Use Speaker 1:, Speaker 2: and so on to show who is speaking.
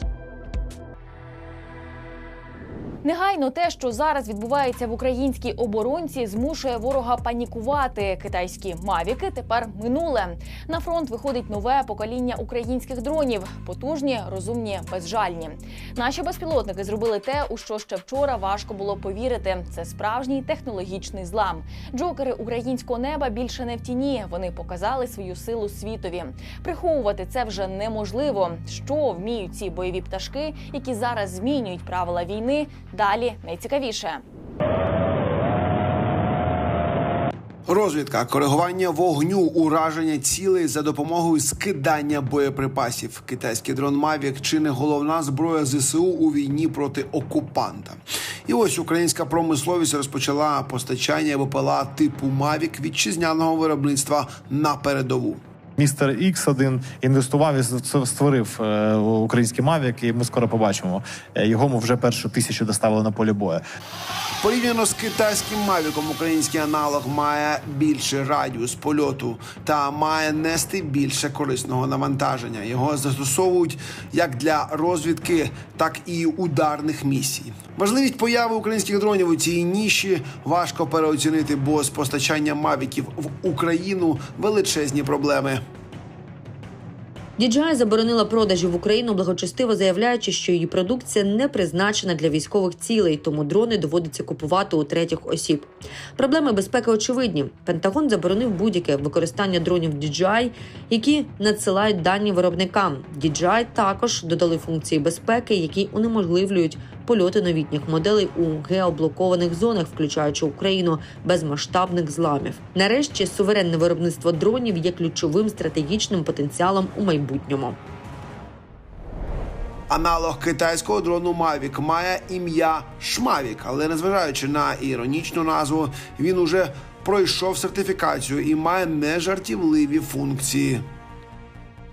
Speaker 1: Негайно те, що зараз відбувається в українській оборонці, змушує ворога панікувати. Китайські мавіки тепер минуле. На фронт виходить нове покоління українських дронів, потужні, розумні, безжальні. Наші безпілотники зробили те, у що ще вчора важко було повірити. Це справжній технологічний злам. Джокери українського неба більше не в тіні. Вони показали свою силу світові. Приховувати це вже неможливо. Що вміють ці бойові пташки, які зараз змінюють правила війни. Далі найцікавіше.
Speaker 2: Розвідка, коригування вогню, ураження цілей за допомогою скидання боєприпасів. Китайський дрон Мавік чи не головна зброя ЗСУ у війні проти окупанта. І ось українська промисловість розпочала постачання БПЛА типу Мавік вітчизняного виробництва на передову.
Speaker 3: Містер X один інвестував і ст- створив е, український Мавік, і ми скоро побачимо. Е, Його ми вже першу тисячу доставили на полі бою.
Speaker 2: Порівняно з китайським мавіком, український аналог має більший радіус польоту та має нести більше корисного навантаження. Його застосовують як для розвідки, так і ударних місій. Важливість появи українських дронів у цій ніші важко переоцінити, бо з постачанням мавіків в Україну величезні проблеми.
Speaker 4: DJI заборонила продажі в Україну, благочестиво заявляючи, що її продукція не призначена для військових цілей, тому дрони доводиться купувати у третіх осіб. Проблеми безпеки очевидні. Пентагон заборонив будь-яке використання дронів DJI, які надсилають дані виробникам. DJI також додали функції безпеки, які унеможливлюють польоти новітніх моделей у геоблокованих зонах, включаючи Україну без масштабних зламів. Нарешті суверенне виробництво дронів є ключовим стратегічним потенціалом у майбутньому.
Speaker 2: Аналог китайського дрону Mavic має ім'я Шмавік, але незважаючи на іронічну назву, він уже пройшов сертифікацію і має нежартівливі функції.